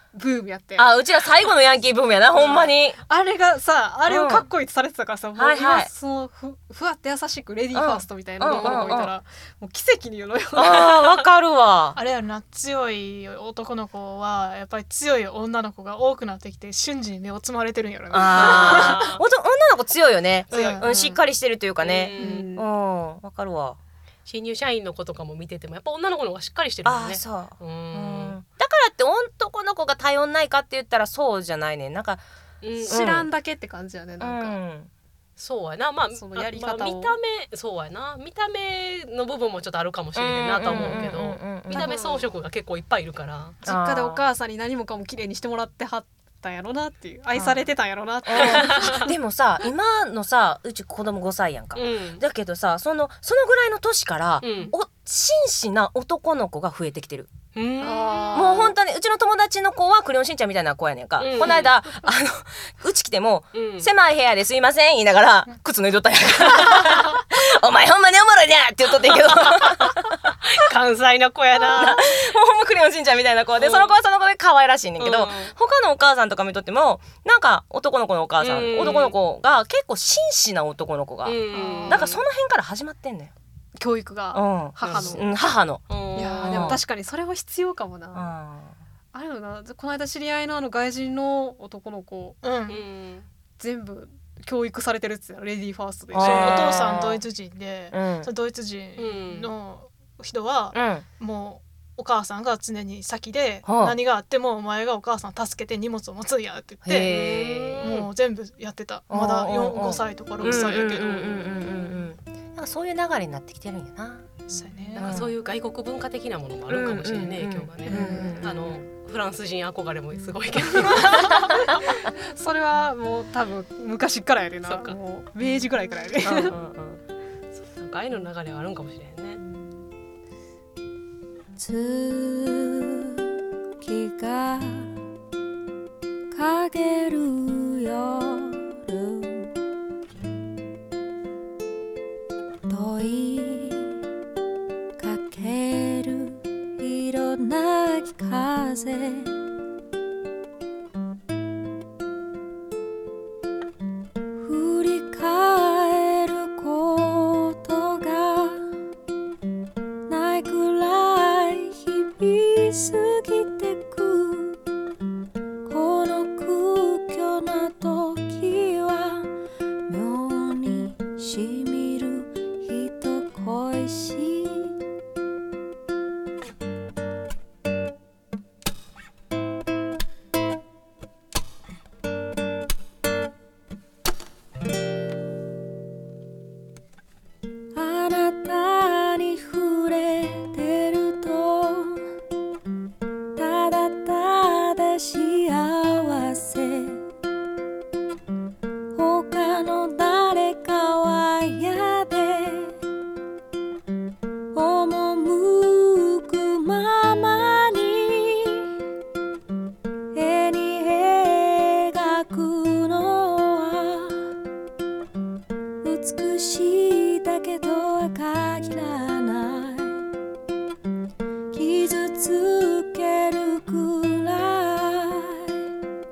ブームやって、あうちら最後のヤンキーブームやなほんまに。あれがさあれをかっこいいとされてたからさ、もうはいは今いそのふふわって優しくレディーファーストみたいなうん男の子いたうんうんら、もう奇跡に言うのよあーわかるわ。あれやろな強い男の子はやっぱり強い女の子が多くなってきて瞬時に目をつまれてるんやろなあーおと女の子強いよね。強いうん、しっかりしてるというかね。うんうん、わかるわ。新入社員の子とかも見ててもやっぱ女の子の方がしっかりしてるもあんあねそう。ううんんだからって男の子が頼んないかって言ったらそうじゃないねなんかうん知らんだけって感じやねなんか、うんそうやなまあそのやり方をまあ見た目そうやな見た目の部分もちょっとあるかもしれへんなとは思うけうんうんうんうんどうん見た目装飾が結構いっぱいいるから実家でお母さんに何もかも綺麗にしてもらってはったんやろなっていう愛されてたんやろなっていうでもさ今のさうち子供5歳やんか、うんだけどさそのそのぐらいの年から、うんお紳士な男の子が増えてきてるうんあーもう本当にうちの友達の子はクレヨンしんちゃんみたいな子やねんか、うんこの間あのうち来ても、うん狭い部屋ですいません言いながら靴脱いどったんやお前ほんまにおもろいなって言っとってんけど関西の子やなもうほんまクレヨンしんちゃんみたいな子で、うんその子はその子で可愛らしいねんだけど、うん他のお母さんとか見とってもなんか男の子のお母さん、うん男の子が結構紳士な男の子が、うんだからその辺から始まってんのよ、教育が、うん母うの。うん、母の、うんいやーでも確かにそれは必要かもうな。ん、あるよなこの間知り合いのあの外人の男の子うん、うおん全部教育されてるっつってたよレディーファーストで一緒あー父さんドイツ人で、うんそのドイツ人の人はうんもうお母さんが常に先ではあ何があってもお前がお母さん助けて荷物を持つんやって言ってへーもう全部やってたあーまだあー4あー5歳とかうん6歳やけどうんうんうんうんうんなんかそういう流れになってきてるんやな そうやなんねかそういう外国文化的なものもあるかもしれないねうん影響がうんうんねうんあのフランス人憧れもすごいけどそれはもう多分昔からやでなそうかもう明治ぐらいからやでうんうんうん そうなんか愛の流れはあるんかもしれへんね月が陰る夜問いかける色なき風振り返ることがないくらい日々過ぎてくこの空虚な時は妙にしみる人恋しいあなたに触れてるとただただ幸せ他の誰かは嫌で赴くままに絵に描くのは美しいだけど赤らない